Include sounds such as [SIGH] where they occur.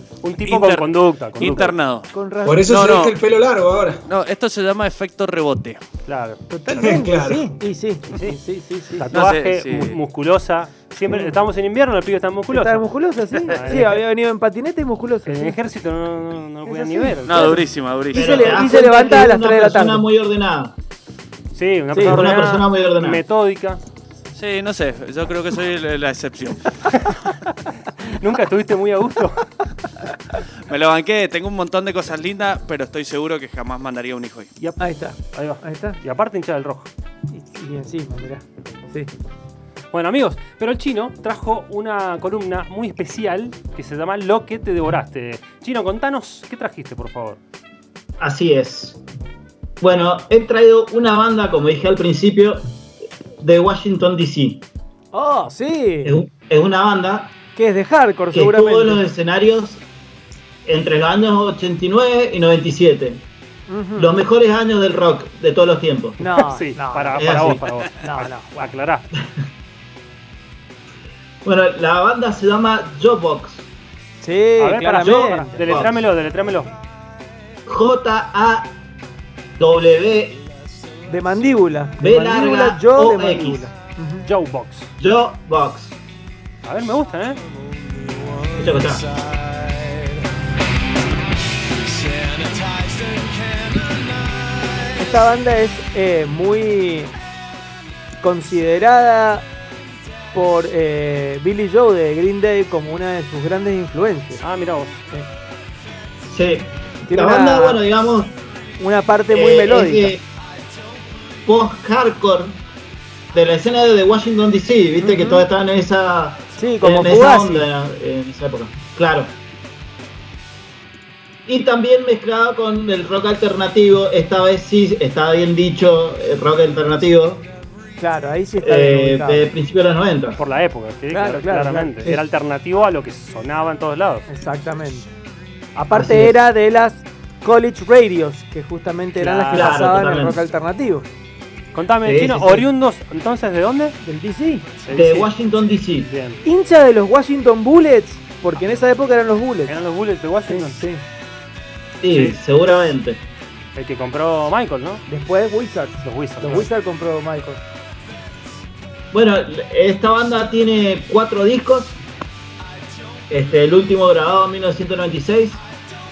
Un tipo con Inter- conducta, conducta. Internado. Con razón. Por eso No, se no. deja el pelo largo ahora. No, esto se llama efecto rebote. Claro. Totalmente, Claro. sí. Y sí, y sí, sí, sí. sí. Tatuaje, No sé, sí. mu- musculosa. Siempre estamos en invierno, el pibe está musculoso. Estaba musculosa, [LAUGHS] sí. Sí, había venido en patineta y musculosa. En el sí. ejército no, no, no lo Es podían así. ni ver. No, durísima, Y durísima. se Pero le- te das y se cuenta levanta que a las es una tres de la persona tarde. muy ordenada. Sí, una Sí, persona, una persona muy ordenada. Metódica. Sí, no sé, yo creo que soy la la excepción. Nunca estuviste muy a [LAUGHS] gusto. Me lo banqué, tengo un montón de cosas lindas, pero estoy seguro que jamás mandaría un hijo ahí. Y, ap- Ahí está, ahí va. ahí está. Y aparte hincha del rojo. Y, y encima, mirá. Sí. Bueno, amigos, pero el chino trajo una columna muy especial que se llama Lo que te devoraste. Chino, contanos qué trajiste, por favor. Así es. Bueno, he traído una banda, como dije al principio, de Washington DC. Oh, sí. Es, un- es una banda Que es de hardcore, que estuvo en los Pues seguramente. escenarios entre los años 89 y 97. Ujú. Los mejores años del rock de todos los tiempos. No, sí, Ah, no, para, es para así. vos, para vos. No, no. Aclará. Bueno, la banda se llama Jobox. Sí, A ver, para yo, claramente. deletrámelo, deletrámelo. J-A-W. De mandíbula. De B mandíbula, larga yo de O X. mandíbula. Joe Box. Jobox. A ver, me gusta, ¿eh? Escucha, escucha. Esta banda es eh, muy considerada por eh, Billy Joe de Green Day como una de sus grandes influencias. Ah, mira vos. Sí. Tiene La una- banda, bueno, digamos. Una parte muy eh, melódica. es de Post-hardcore de la escena de Washington DC, viste que Ujú. todos estaban en esa. sí, como en esa Fugazi. onda, en esa época. Claro. Y también mezclado con el rock alternativo, esta vez sí estaba bien dicho el rock alternativo Claro, ahí sí está bien eh, ubicado. de principios de los 90. Por la época, ¿sí? Claro, claro, claramente. claro. Era alternativo a lo que sonaba en todos lados. Exactamente. Así Aparte es. era de las college radios, que justamente eran las que Claro, pasaban el totalmente. rock alternativo. Contame, Sí, Chino, sí, sí. oriundos, entonces, ¿de dónde? Del DC. Eh, De sí. Washington DC. Bien. Hincha de los Washington Bullets, porque en esa época eran los Bullets. Eran los Bullets de Sí, Washington. sí. Sí, Sí. seguramente. El que compró Michael, ¿no? Después Wizards. Los Wizards. Los claro. Wizards compró Michael. Bueno, esta banda tiene cuatro discos. Este, el último grabado en 1996,